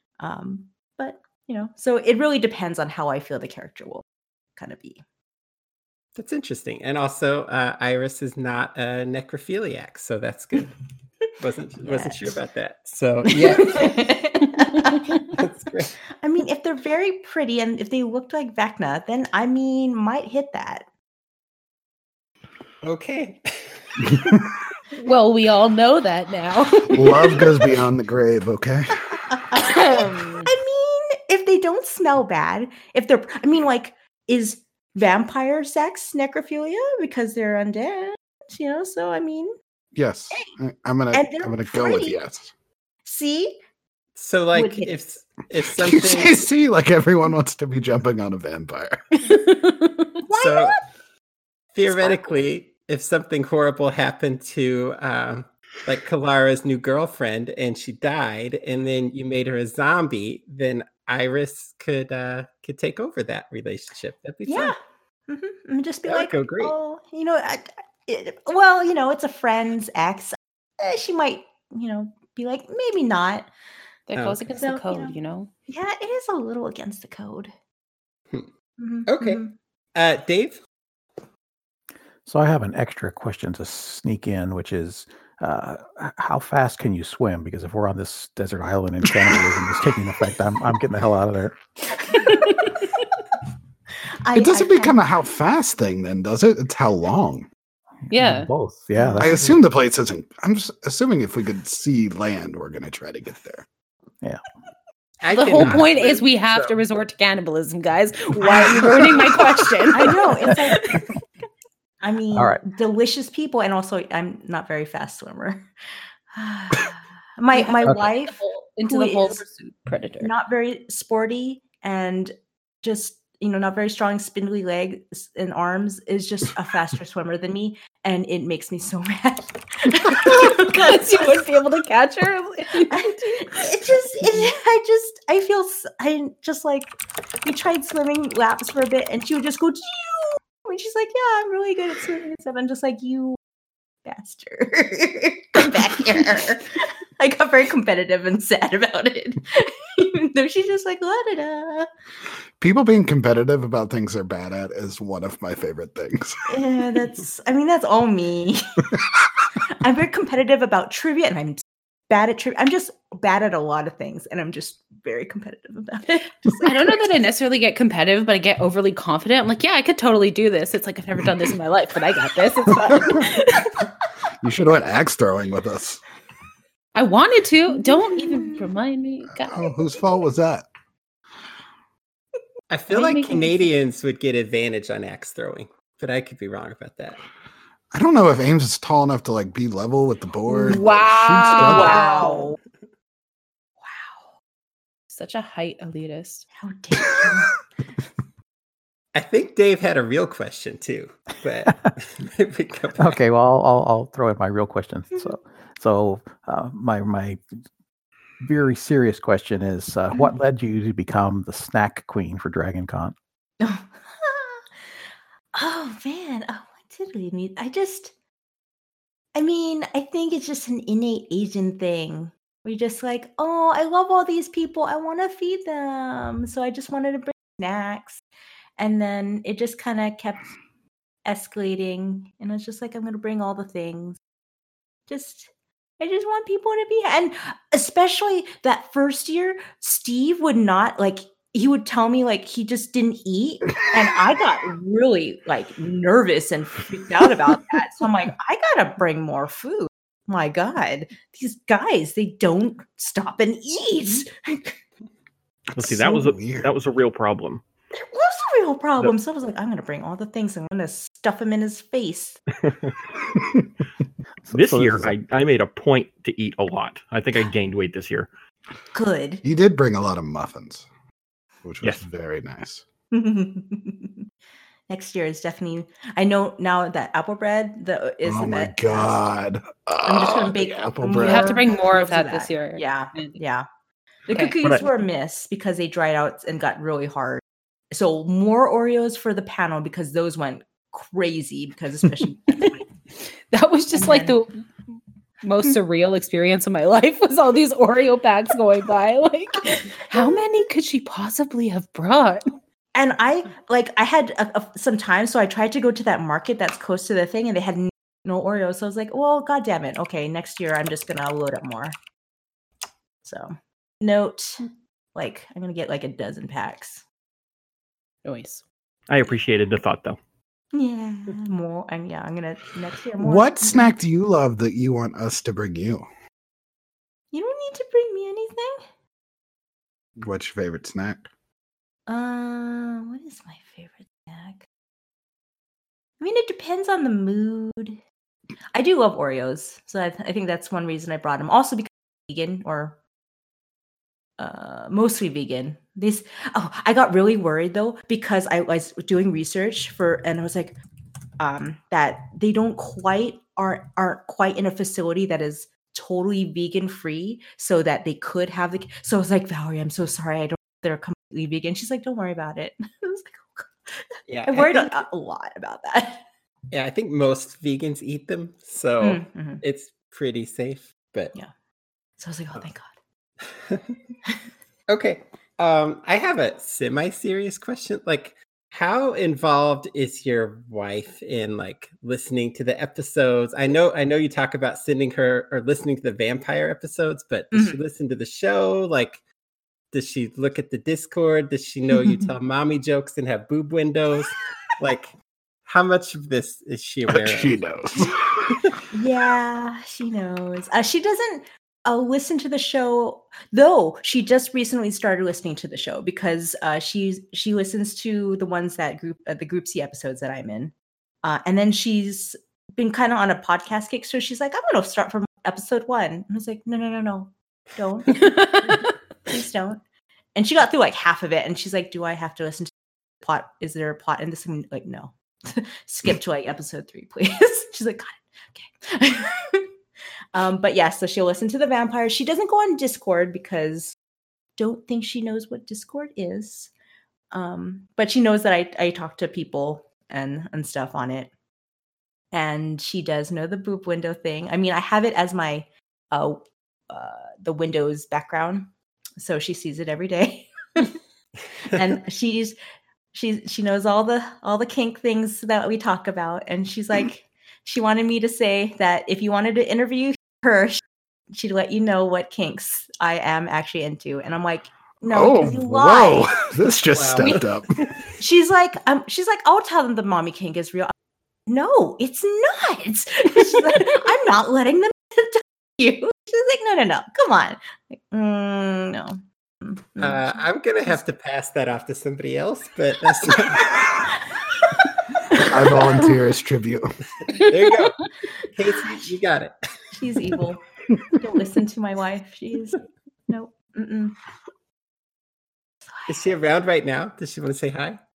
Um, but you know, so it really depends on how I feel the character will kind of be. That's interesting. And also, uh, Iris is not a necrophiliac, so that's good. wasn't wasn't sure about that. So yeah, that's great. I mean, if they're very pretty and if they looked like Vecna, then I mean, might hit that. Okay. Well, we all know that now. Love goes beyond the grave. Okay. I mean, if they don't smell bad, if they're, I mean, like, is vampire sex necrophilia because they're undead? You know, so I mean, Yes. I- I'm gonna. I'm gonna go with yes. see, So like, hit if if You something, see, like everyone wants to be jumping on a vampire. why so not? theoretically, if something horrible happened to um, like Kalara's new girlfriend and she died, and then you made her a zombie, then Iris could uh could take over that relationship. That'd be Yeah. fun. hmm just be That would like, go great. oh, you know, I, it, well, you know, it's a friend's ex. Eh, she might, you know, be like, maybe not. that goes okay. against So, the you code, know. you know. Yeah, it is a little against the code. Hmm. Mhm, Okay. mhm. Uh, Dave. So I have an extra question to sneak in, which is uh, how fast can you swim? Because if we're on this desert island and cannibalism is taking effect, I'm, I'm getting the hell out of there. I- it doesn't I can- become a how fast thing, then, does it? It's how long. Yeah. Both. Yeah. I assume the place isn't. I'm just assuming if we could see land, we're gonna try to get there. I the whole point is we have so- to resort to cannibalism, guys. Why are you ruining my question? I know. It's like, I mean, right. delicious people, and also I'm not very fast swimmer. my my have to wife, get into the whole pursuit predator. not very sporty and just you know not very strong, spindly legs and arms, is just a faster swimmer than me, and it makes me so mad. because you wouldn't be able to catch her. it just it, i just i feel i just like we tried swimming laps for a bit, and she would just go. "Phew," And she's like, "Yeah, I'm really good at swimming and stuff." I'm just like, "You bastard, come back here." I got very competitive and sad about it, even though she's just like, "La da da." People being competitive about things they're bad at is one of my favorite things. Yeah, that's. I mean, that's all me. I'm very competitive about trivia, and I'm bad at trivia. I'm just bad at a lot of things, and I'm just very competitive about it. Just I don't know that I necessarily get competitive, but I get overly confident. I'm like, yeah, I could totally do this. It's like I've never done this in my life, but I got this. It's fine. You should have went axe throwing with us. I wanted to. Don't even remind me. God. Oh, whose fault was that? I feel Might like make it- Canadians would get advantage on axe throwing, but I could be wrong about that. I don't know if Ames is tall enough to like be level with the board. Wow. wow. Wow. Such a height elitist. How dare you? I think Dave had a real question too, but we. Okay, well, I'll, I'll, I'll throw in my real question. So, so uh, my my very serious question is, uh, what led you to become the snack queen for Dragon Con? oh man. Oh, what I just I mean, I think it's just an innate Asian thing. We're just like, oh, I love all these people. I want to feed them. So I just wanted to bring snacks. And then it just kind of kept escalating. And I was just like, I'm gonna bring all the things. Just I just want people to be and especially that first year, Steve would not like he would tell me like he just didn't eat and i got really like nervous and freaked out about that. So i'm like i gotta bring more food. My god these guys they don't stop and eat. Mm-hmm. It Well, see, It's that was a weird. that was a real problem. was a real problem. So i was like i'm gonna bring all the things. I'm gonna stuff them in his face. This so year, is- I, I made a point to eat a lot. I think I gained weight this year. good. You did bring a lot of muffins, which was Yes. very nice. next year is definitely i know now that apple bread the uh, is oh the my best. god! I'm just gonna Oh, bake apple bread. You have to bring more of We'll that this year. Yeah, mm. yeah. The Okay. cookies I- were a miss because they dried out and got really hard. So more Oreos for the panel because those went crazy because especially That was just And like then- the most surreal experience of my life was all these Oreo packs going by. Like, how many could she possibly have brought? and I like I had a, a- some time, so I tried to go to that market that's close to the thing, and they had no Oreos. So I was like, well, god damn it. Okay, next year I'm just gonna load up more. So note, like I'm gonna get like a dozen packs. Noise. I appreciated the thought, though. Yeah, more. And yeah, I'm gonna next year more. What snack do you love that you want us to bring you? You don't need to bring me anything. What's your favorite snack? Uh, what is my favorite snack? I mean, it depends on the mood. I do love Oreos, so I, I think that's one reason I brought them. Also because vegan or uh, mostly vegan. This oh, I got really worried though because I was doing research for, and I was like, um, that they don't quite aren't aren't quite in a facility that is totally vegan free, so that they could have the. So I was like, Valerie, I'm so sorry, I don't. They're completely vegan. She's like, don't worry about it. I was like, oh, Yeah, I I worried think, a, a lot about that. yeah, I think most vegans eat them, so Mm, mhm. it's pretty safe. But Yeah. So I was like, oh, thank God. okay, um, I have a semi-serious question. Like, how involved is your wife in like listening to the episodes? I know, I know you talk about sending her or listening to the vampire episodes, but does she listen to the show? Like, does she look at the Discord? Does she know you tell mommy jokes and have boob windows? like, how much of this is she aware she of? knows. Yeah, she knows. Uh, she doesn't uh, listen to the show, though. She just recently started listening to the show because uh, she's she listens to the ones that group uh, the group C episodes that I'm in, uh, and then she's been kind of on a podcast kick. So she's like, I'm gonna start from episode one. I was like, no, no, no, no, don't, please don't. And she got through like half of it, and she's like, Do I have to listen to plot? Is there a plot in this? I'm like, no. Skip to like episode three, please. she's like, got it. Okay. Um, but yeah, so she'll listen to the vampire. She doesn't go on Discord because don't think she knows what Discord is. Um, but she knows that I I talk to people and and stuff on it, and she does know the boob window thing. I mean, I have it as my uh, uh the Windows background, so she sees it every day, and she's she she knows all the all the kink things that we talk about, and she's like, she wanted me to say that if you wanted to interview her, she'd let you know what kinks I am actually into, and I'm like. No, oh, you lie. whoa! This just Wow. stepped up. She's like, um, she's like, I'll tell them the mommy kink is real. No, it's not. She's like, I'm not letting them tell you. She's like, no, no, no, come on. Like, mm, no. Mm, no. Uh, I'm gonna have to pass that off to somebody else, but that's not... I volunteer as tribute. there you go. Casey, you got it. She's evil. Don't listen to my wife. She's no. Mm-mm. Is she around right now? Does she want to say hi?